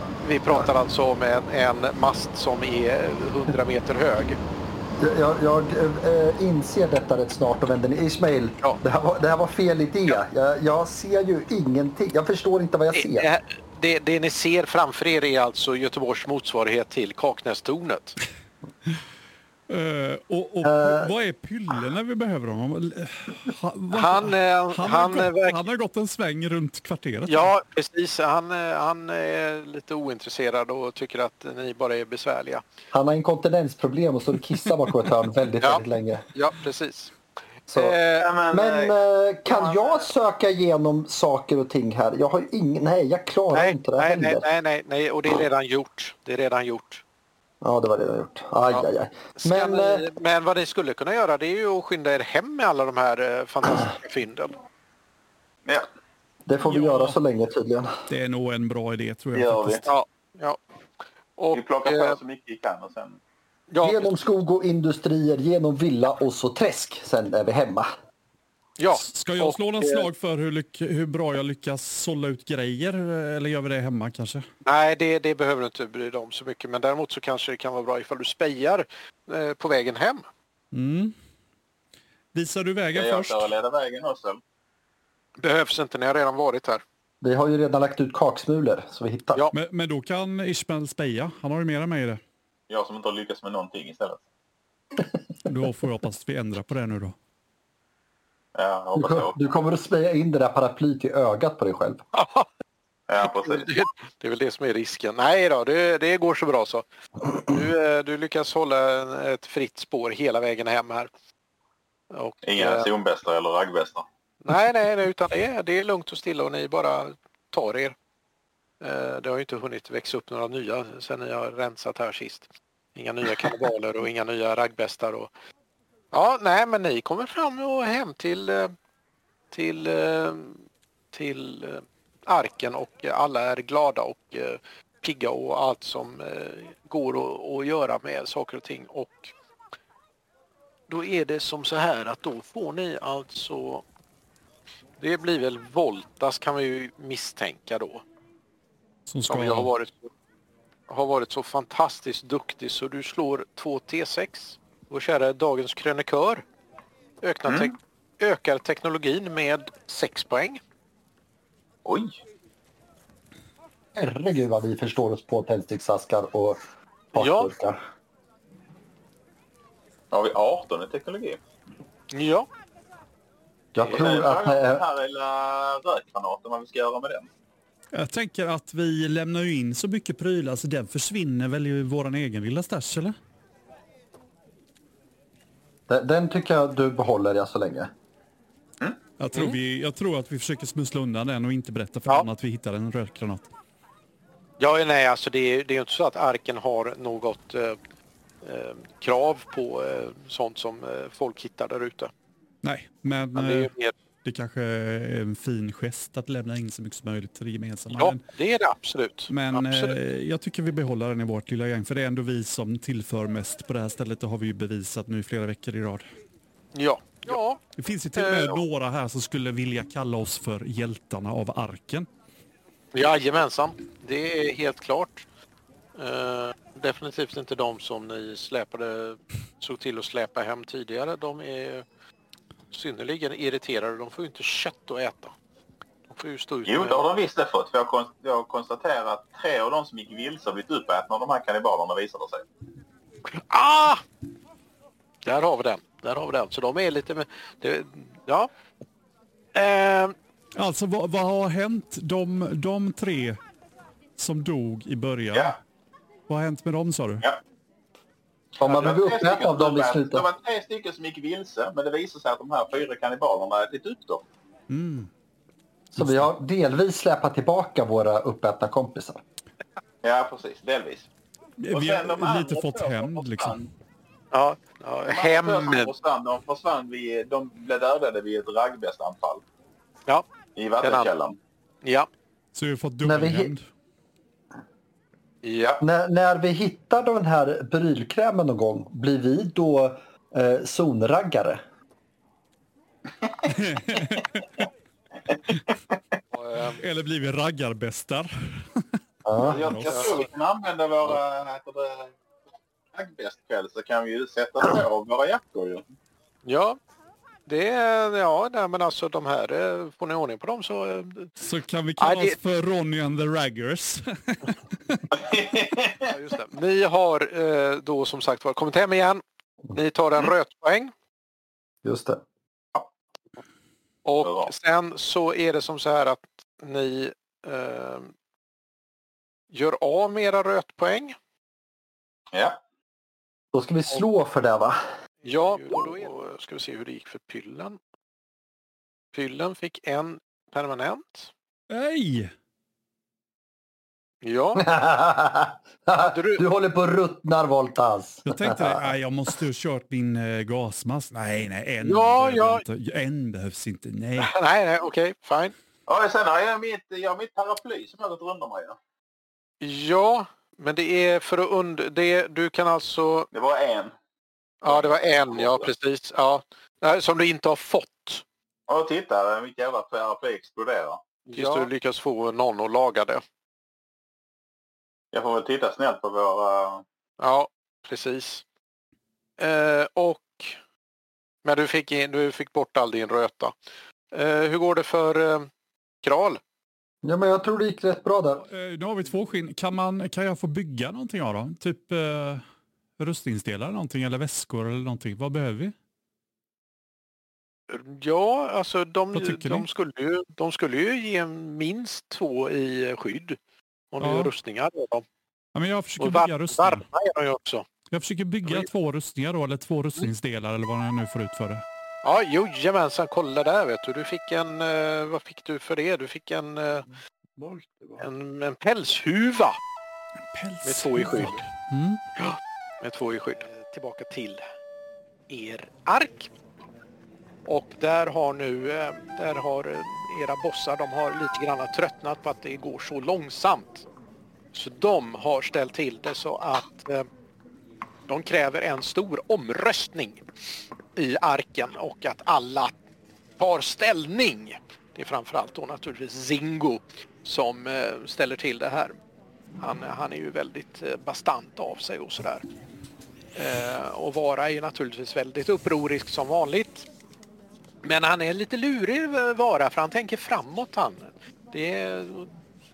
Vi pratar alltså om en, en mast som är 100 meter hög. Jag, jag, jag eh, inser detta rätt snart och vänder ner. Ismail, Ja. det, här var, det här var fel idé. Jag, jag ser ju ingenting. Jag förstår inte vad jag Det, ser. här- det, det ni ser framför er är alltså Göteborgs motsvarighet till Kaknästornet. Eh, och, och vad är pyllerna vi behöver honom? Ha, va- Han, eh, han, han, har eh, gått, verk- han har gått en sväng runt kvarteret. Ja, precis. Han, eh, han är lite ointresserad och tycker att ni bara är besvärliga. Han har inkontinensproblem och står och kissar bakom ett hörn väldigt, Ja. väldigt länge. Ja, precis. Så. Ja, men, Men eh, eh, kan man- jag söka igenom saker och ting här? Jag har ju ingen... Nej, jag klarar Nej, inte det nej, heller. nej, nej, nej, nej, och det är redan gjort. Det är redan gjort. Ja, det var det jag gjort. Aj, Ja. aj, aj. Ska Men eh, ni, men vad ni skulle kunna göra det är ju att skynda er hem med alla de här eh, fantastiska fynden. Ja, det får vi Ja. göra så länge tydligen. Det är nog en bra idé tror det jag. gör faktiskt. vi. Ja. ja. Och, Vi plockar eh, på så mycket vi kan och sen... ja, Genom skog och industrier, genom villa och så träsk. Sen är vi hemma. ja. Ska jag Och, slå en eh, slag för hur, lyck- hur bra jag lyckas sålla ut grejer? Eller gör vi det hemma kanske? Nej, det, det behöver du inte bry dig om så mycket. Men däremot så kanske det kan vara bra ifall du spejar eh, på vägen hem. Mm. Visar du vägen Ska jag först? köra leda vägen också? Behövs inte, ni har redan varit här. Vi har ju redan lagt ut kaksmulor så vi hittar. Ja. Men, men då kan Ishmael speja. Han har ju mer än mig i det. Jag som inte har lyckats med någonting istället. Då får jag hoppas att vi ändrar på det nu då. Ja, jag Du, hoppas kom- så. du kommer att speja in det där paraplyt i ögat på dig själv. Ja, Det, precis. det är väl det som är risken. Nej då, det, det går så bra så. Du, eh, du lyckas hålla en- ett fritt spår hela vägen hem här. Och, eh, Inga zonbästar eller raggbästar. nej, nej, nej, utan det, är- det är lugnt och stilla och ni bara tar er. Eh, Det har ju inte hunnit växa upp några nya sen ni har rensat här sist. Inga nya kannibaler och inga nya raggbästar. Och... Ja, nej, men ni kommer fram och hem till eh, till eh, till eh, arken och alla är glada och eh, pigga och allt som eh, går att, att göra med saker och ting. Och då är det som så här att då får ni alltså det blir väl Voltas kan vi ju misstänka då. Som ska... Som jag har varit, har varit så fantastiskt duktig så du slår 2 T6. Och kära dagens krönikör öknar, Mm. tek- ökar teknologin med 6 poäng. Oj! Herregud vad vi förstår oss på tändsticksaskar och Ja. pasturkar. Har vi 18 i teknologi? Ja, Jag Eh, tror att... frågan om den eh, här lilla rökgranaten, vad vi ska göra med den. Jag tänker att vi lämnar ju in så mycket prylar så den försvinner väl i vår egen lilla stash eller? den- Den tycker jag du behåller jag så länge. Jag tror, vi, jag tror att vi försöker smussla undan den och inte berätta för Mm. Ja. någon att vi hittar en rökgranat. ja nej alltså det är, det är ju inte så att arken har något eh, eh, krav på eh, sånt som eh, folk hittar där ute. Nej, men Men det är ju eh, mer, det kanske är en fin gest att lämna in så mycket som möjligt till det gemensamma. ja, Men- det är det absolut. Men absolut. eh, jag tycker vi behåller den i vårt lilla gäng för det är ändå vi som tillför mest på det här stället. Det har vi ju bevisat nu i flera veckor i rad. Ja. ja, Det finns ju till och med Eh, några här som skulle vilja kalla oss för hjältarna av arken. Jajamensan, det är helt klart. Eh, definitivt inte de som ni släpade, såg till att släpa hem tidigare. De är synnerligen irriterade. De får ju inte kött att äta. De får ju stå ut Jo, med... det har de visst det fått. För jag, kon- jag konstaterar att tre av de som gick vilse har blivit uppätna av de här kannibalerna visade sig. Ah! Där har vi den. Där har vi den. Så de är lite... Med... Det... Ja. Eh, Alltså vad, vad har hänt? De, de tre som dog i början, Ja. vad har hänt med dem sa du? Ja. Om man Det var blev tre uppäten stycken av dem i som- slutet. Det var tre stycken som gick vilse, men det visade sig att de här fyra kannibalerna hade ätit upp dem. Så vi har delvis släpat tillbaka våra uppätna kompisar. Ja, precis. Delvis. Och Vi sen de andra har lite fått två som hämnd försvann. liksom. ja, ja, De andra två som hem. Försvann, de försvann vid, de blev dödade vid ett raggbestanfall Ja, i vattenkällan. ja, Så vi har fått När vi hit- dubbelhämnd. ja. När, när vi hittar den här brylkrämen någon gång, blir vi då eh, zonraggare? Eh, Eller blir vi raggarbästar? Ja. Jag, jag tror vi kan använda våra heter det, raggbästkväll så kan vi ju sätta på våra jackor ju. Ja, det är, ja, nej, men alltså de här, eh, får ni ordning på dem så... eh, Så kan vi kalla Ja, det- oss för Ronny and the Raggers. Ja, just det. Ni har eh, då som sagt var kommit hem igen. Ni tar en rötpoäng Just det. och Bra. sen så är det som så här att ni eh, gör av med era rötpoäng. Ja, Då ska vi slå för det va? Ja, och då är det, ska vi se hur det gick för Pyllen. Pyllen fick en permanent. Nej! Ja, du... håller på och ruttnar Voltas. Jag tänkte det. Nej, jag måste ju ha kört min eh, gasmask. Nej, nej, en Ja, behöver ja. inte. En behövs inte. Nej. nej, nej, okej, fine. Ja, sen har jag mitt, jag har mitt paraply som jag har gått runt om här. ja. Ja, men det är för att und... Det är, du kan alltså... Det var en. Ja, det var en, ja precis. Ja. Nej, Som du inte har fått. Ja, titta. Mitt jävla paraply exploderar. Tills Ja. du lyckas få någon att laga det. Jag får väl titta snällt på våra... Ja, precis. Eh, och... Men du fick, in, du fick bort all din röta. Eh, hur går det för eh, Kral? Ja, men jag tror det gick rätt bra där. Eh, Nu har vi två skinn. Kan, man, kan jag få bygga någonting av dem? Typ eh, rustningsdelar eller någonting eller väskor eller någonting. Vad behöver vi? Ja, alltså de, Vad tycker de, ni? skulle ju, de skulle ju ge minst två i eh, skydd. Om du Ja. gör rustningar. av dem. Ja, men jag försöker Och bygga var, rustning. varma är de ju också. Jag försöker bygga Oj. två rustningar då, eller två rustningsdelar eller vad jag nu får ut för det. Ja, jojamensan, kolla där vet du. Du fick en, eh, vad fick du för det? Du fick en, eh, en, en pälshuva Päls. med två i skydd. Mm. Med två i skydd. Tillbaka till er ark. Och där har nu, eh, där har eh, era bossar, de har lite grann tröttnat på att det går så långsamt. Så de har ställt till det så att eh, de kräver en stor omröstning i arken och att alla tar ställning. Det är framförallt då naturligtvis Zingo som eh, ställer till det här. Han, han är ju väldigt eh, bastant av sig och sådär. Eh, och Vara är ju naturligtvis väldigt upprorisk som vanligt. Men han är lite lurig eh, Vara för han tänker framåt han. Det är,